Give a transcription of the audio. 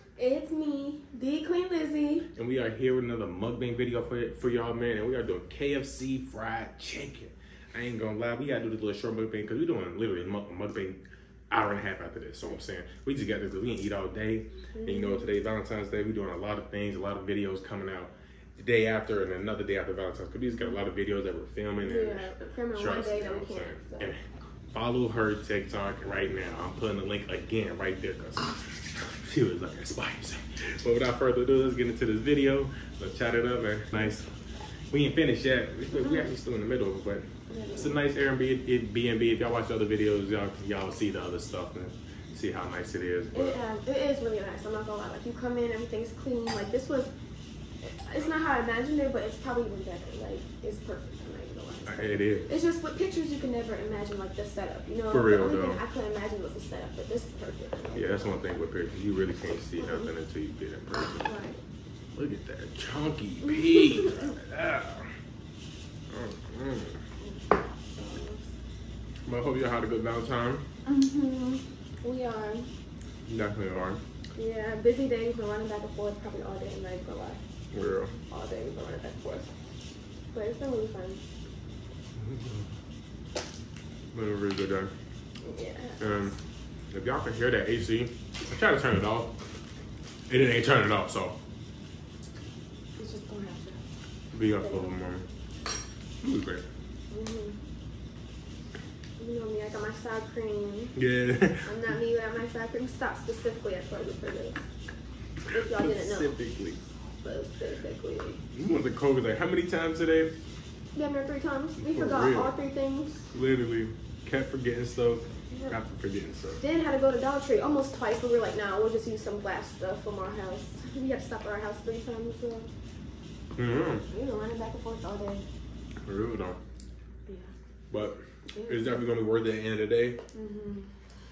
It's me, the Queen Lizzie. And we are here with another mukbang video for, for y'all, man. And we are doing KFC fried chicken. I ain't gonna lie, we gotta do this little short mukbang because we're doing literally a muk- mukbang hour and a half after this. So I'm saying we just got this because we can eat all day. And you know, today Valentine's Day, we're doing a lot of things, a lot of videos coming out the day after and another day after Valentine's. Because we just got a lot of videos that we're filming. And Yeah, filming one Trust day me, that we you know what I'm can't. So. And follow her TikTok right now. I'm putting the link again right there because she was like a inspired. But without further ado, let's get into this video. Let's chat it up, man. Nice. We ain't finished yet. We, we actually still in the middle, of it, but it's a nice Airbnb. B&B. If y'all watch the other videos, y'all y'all see the other stuff and see how nice it is. But It, uh, it is really nice. I'm not gonna lie. Like you come in, everything's clean. Like this was. It's not how I imagined it, but it's probably even better. Like it's perfect. I'm not even it is. It's just with pictures you can never imagine like the setup. You know, For real, the only though. thing I couldn't imagine was the setup, but this is perfect. Yeah, that's one thing with pictures. You really can't see nothing until you get in person. Right. Look at that chunky piece. yeah. Mm-mm. But I hope y'all had a good Valentine. Mm-hmm. We are. You Definitely are. Yeah, busy day. We've been running back and forth probably all day. I'm not even gonna lie. We're All day we've been running back and forth. But it's been really fun. been a really good day. Yeah. Um, if y'all can hear that AC, I try to turn it off. It didn't ain't it off, so It's just gonna have to. be up a little more. It was great. Mm-hmm. You know me, I got my sour cream. Yeah. I'm not me without my sour cream. Stop specifically at Target for this. If y'all didn't know. Specifically. Specifically. You want the coke like how many times today? Been there three times. We For forgot real. all three things. Literally kept forgetting stuff. After forgetting stuff. Then had to go to Dollar Tree almost twice, but we were like, nah, we'll just use some glass stuff from our house. We had to stop at our house three times. So, Mm-hmm. you know, running back and forth all day. For real though. Yeah. But it's definitely gonna be worth it at the end of the day. Mm-hmm.